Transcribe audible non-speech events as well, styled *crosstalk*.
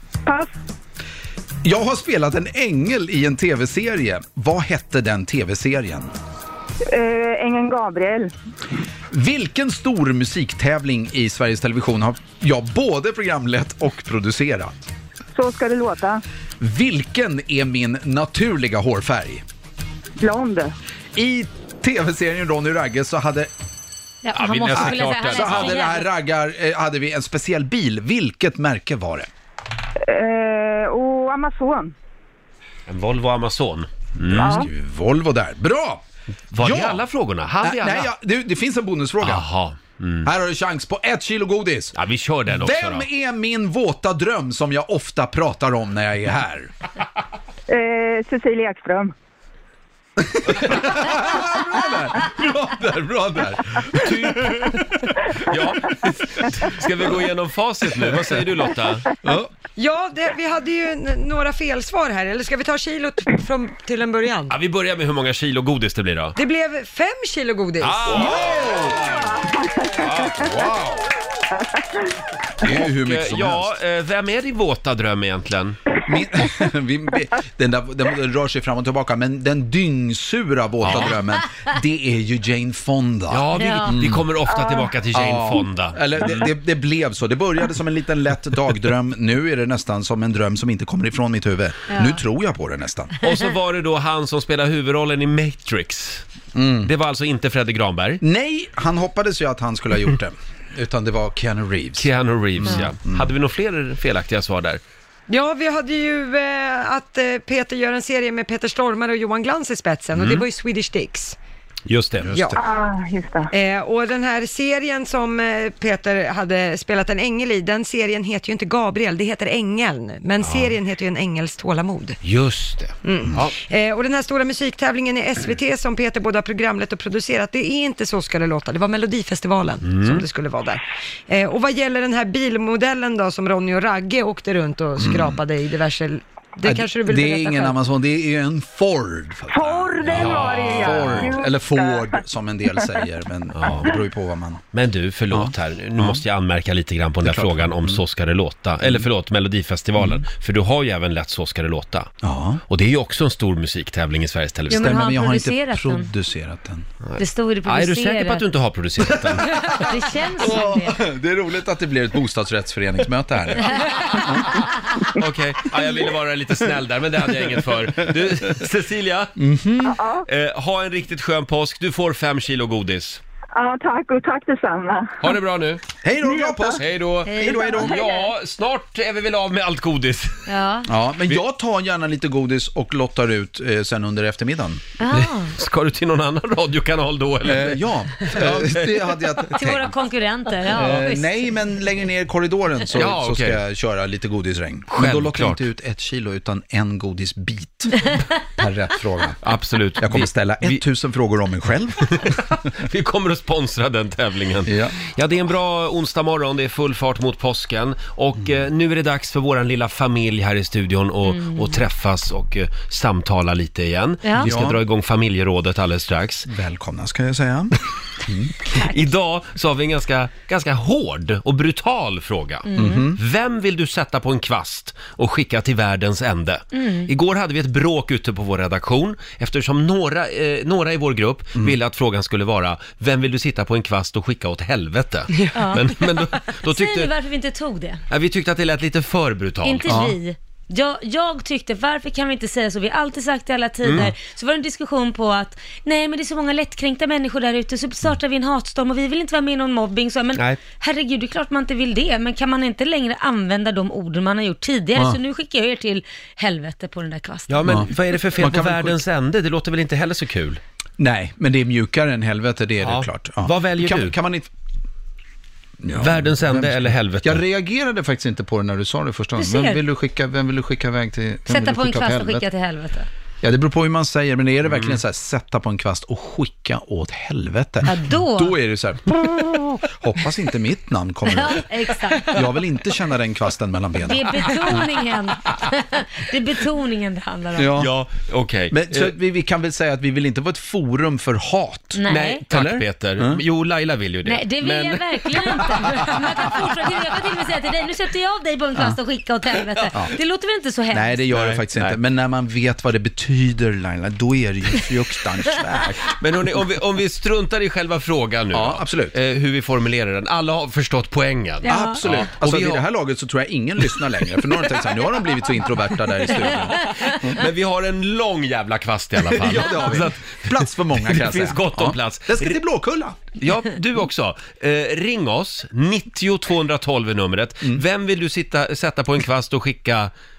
Pass. Jag har spelat en ängel i en tv-serie. Vad hette den tv-serien? Eh, Ängeln Gabriel. Vilken stor musiktävling i Sveriges Television har jag både programlett och producerat? Så ska det låta. Vilken är min naturliga hårfärg? Blond. I tv-serien Ronny och Ragge så hade, Ja, Ja, han vi måste läser väl läsa, klart han så hade, den. läser det här jävligt. raggar, eh, hade vi en speciell bil. Vilket märke var det? Eh, och Amazon. En Volvo Amazon. Ja. Volvo där. Bra! Var det Ja. alla frågorna? Hann vi Nej, alla? nej, ja, det, det finns en bonusfråga. Jaha. Mm. Här har du chans på ett kilo godis. Ja, vi kör den också Vem då. är min våta dröm som jag ofta pratar om när jag är här? *laughs* Eh, Cecilia Ekström. Bra där, bra där. *laughs* Ja. Ska vi gå igenom facit nu? Vad säger du Lotta? Ja. Ja, det, vi hade ju n- några felsvar här, eller ska vi ta kilot från, till en början? Ja, vi börjar med hur många kilo godis det blir då. Det blev fem kilo godis. Ah, Det är ju hur och, eh, mycket som ja, eh, vem är din våta dröm egentligen? helst. Min, *laughs* vi- vi- den, där, den rör sig fram och tillbaka, men den dyngsura våta drömmen, det är ju Jane Fonda. Ja, vi, Ja. vi kommer ofta tillbaka till Jane Ja, Fonda. Eller det, det, det blev så. Det började som en liten lätt dagdröm. Nu är det nästan som en dröm som inte kommer ifrån mitt huvud. Nu tror jag på det nästan. Och så var det då han som spelade huvudrollen i Matrix. Det var alltså inte Fredde Granberg. Nej, han hoppades ju att han skulle ha gjort det. Utan det var Keanu Reeves. Keanu Reeves, Mm. ja. Hade vi nog fler felaktiga svar där? Ja, vi hade ju eh, att eh, Peter gör en serie med Peter Stormare och Johan Glans i spetsen och Mm. det var ju Swedish Dicks. Just det. Just det. Ah, just det. Eh, och den här serien som eh, Peter hade spelat en ängel i, den serien heter ju inte Gabriel, det heter Ängeln. Men serien heter ju En ängels tålamod. Just det. Mm. Ja. Eh, och den här stora musiktävlingen i SVT som Peter både har programlett och producerat, det är inte Så ska det låta. Det var Melodifestivalen Mm. som det skulle vara där. Eh, och vad gäller den här bilmodellen då som Ronny och Ragge åkte runt och skrapade i diverse... Det Ja, kanske du vill Mm. det är berätta ingen för. Amazon, det är ju en Ford. Torven var det ju, ja. Ford, eller Ford som en del säger, men det beror ju på vad man... Men du, förlåt här. Nu måste jag anmärka lite grann på den där klart. Mm. frågan om Så ska det låta. Eller förlåt, Melodifestivalen. För du har ju även lätt Så ska det låta. Ja. Och det är ju också en stor musiktävling i Sveriges Television. Jo, men har Stämmer, han men jag har inte producerat den? producerat den. Det stod ju det Ah, är du säker på att producerat. du inte har producerat den? *laughs* Det känns som det. Det är roligt att det blir ett bostadsrättsföreningsmöte här nu. *laughs* Okej, ja, jag ville vara lite snäll där, men det hade jag inget för. Du, *laughs* Mhm. Cecilia, eh, ha en riktigt skön påsk. Du får fem kilo godis. Ja, tack och tack detsamma. Ha det bra nu. Hej då, glad påsk! Hej då. Hej då, hej då. Ja, snart är vi väl av med allt godis. *laughs* Ja. Ja, men jag tar gärna lite godis och lottar ut eh, sen under eftermiddagen. Ah, Ska du till någon annan radiokanal då Eh, eller? *laughs* ja, eh, det hade jag till våra tänkt. konkurrenter, ja Eh, visst. nej, men längre ner i korridoren så, Ja, så ska okej. jag köra lite godisregn. Men då Självklart. lottar jag inte ut ett kilo, utan en *laughs* godisbit per rätt fråga. Absolut. Jag kommer Vi- ställa vi- 1000 frågor om mig själv. *laughs* Vi kommer att sponsra den tävlingen. Ja. Ja, det är en bra onsdag morgon, det är full fart mot påsken och eh, nu är det dags för våran lilla familj här i studion och, och träffas och eh, samtala lite igen. Ja. Vi ska Ja. dra igång familjerådet alldeles strax. Välkomna ska jag säga. Idag så har vi en ganska, ganska hård och brutal fråga. Mhm. Vem vill du sätta på en kvast och skicka till världens ände? Mm. Igår hade vi ett bråk ute på vår redaktion eftersom några, eh, några i vår grupp Mm. ville att frågan skulle vara Vem vill du sitta på en kvast och skicka åt helvete? *laughs* Men, men då, då Säg nu tyckte, varför vi inte tog det. ja, vi tyckte att det lät lite för brutalt. Inte vi. Jag, jag tyckte, varför kan vi inte säga så? Vi har alltid sagt det i alla tider. Mm. Så var det en diskussion på att, nej men det är så många lättkränkta människor där ute, så startar vi en hatstorm och vi vill inte vara med i någon mobbing. Så, men Nej. herregud, det är klart man inte vill det, men kan man inte längre använda de orden man har gjort tidigare? Så nu skickar jag er till helvete på den där kvasten. Ja, men Ja. vad är det för fel Man på kan väl skicka- världens ände? Det låter väl inte heller så kul? Nej, men det är mjukare än helvete, det är Ja. det klart. Vad väljer kan, du? Kan man inte... Ja. Världens ände eller helvete? Jag reagerade faktiskt inte på det när du sa det första gången. ser. Vem vill du skicka, vem vill du skicka iväg till... vem vill Sätta du på en skicka åt kvast och helvete? skicka till helvete. Ja, det beror på hur man säger, men Mm. är det verkligen så här, sätta på en kvast och skicka åt helvete? Ja, då. Då är det så här, *laughs* hoppas inte mitt namn kommer Ja, upp. exakt. Jag vill inte känna den kvasten mellan Det benen. är *laughs* betoningen. det är betoningen det handlar om. Ja. Ja, okej. Men så Eh, att vi, vi kan väl säga att vi vill inte vara ett forum för hat. Nej. Nej, tack Eller? Peter. Jo, Laila vill ju det. Nej, det vill men... jag *laughs* verkligen inte. Man kan fortsätta. Jag kan till och med säga till dig, nu sätter jag av dig på en kvast och skickar åt helvete. Det låter väl inte så *laughs* hemskt? Nej, det gör Nej, det faktiskt nej. inte. Men när man vet vad det betyder, Laila, då är det ju fruktansvärt. Men hörni, om, vi, om vi struntar i själva frågan nu Ja, då, absolut. eh, Hur vi formulerar den. Alla har förstått poängen. Ja. Absolut. Ja. Alltså Och vi vid har- det här laget så tror jag ingen lyssnar längre, för nu har de tänkt så här, nu har de blivit så introverta där i *laughs* studion. Men vi har en lång jävla kvast i alla fall. *laughs* Ja, det har Så vi. att, Plats för många kan Det *laughs* jag säga. finns gott om Ja. plats. Den ska till Blåkulla. ja, du också. Eh, ring oss, 90 212 är numret. Vem vill du sitta, sätta på en kvast och skicka,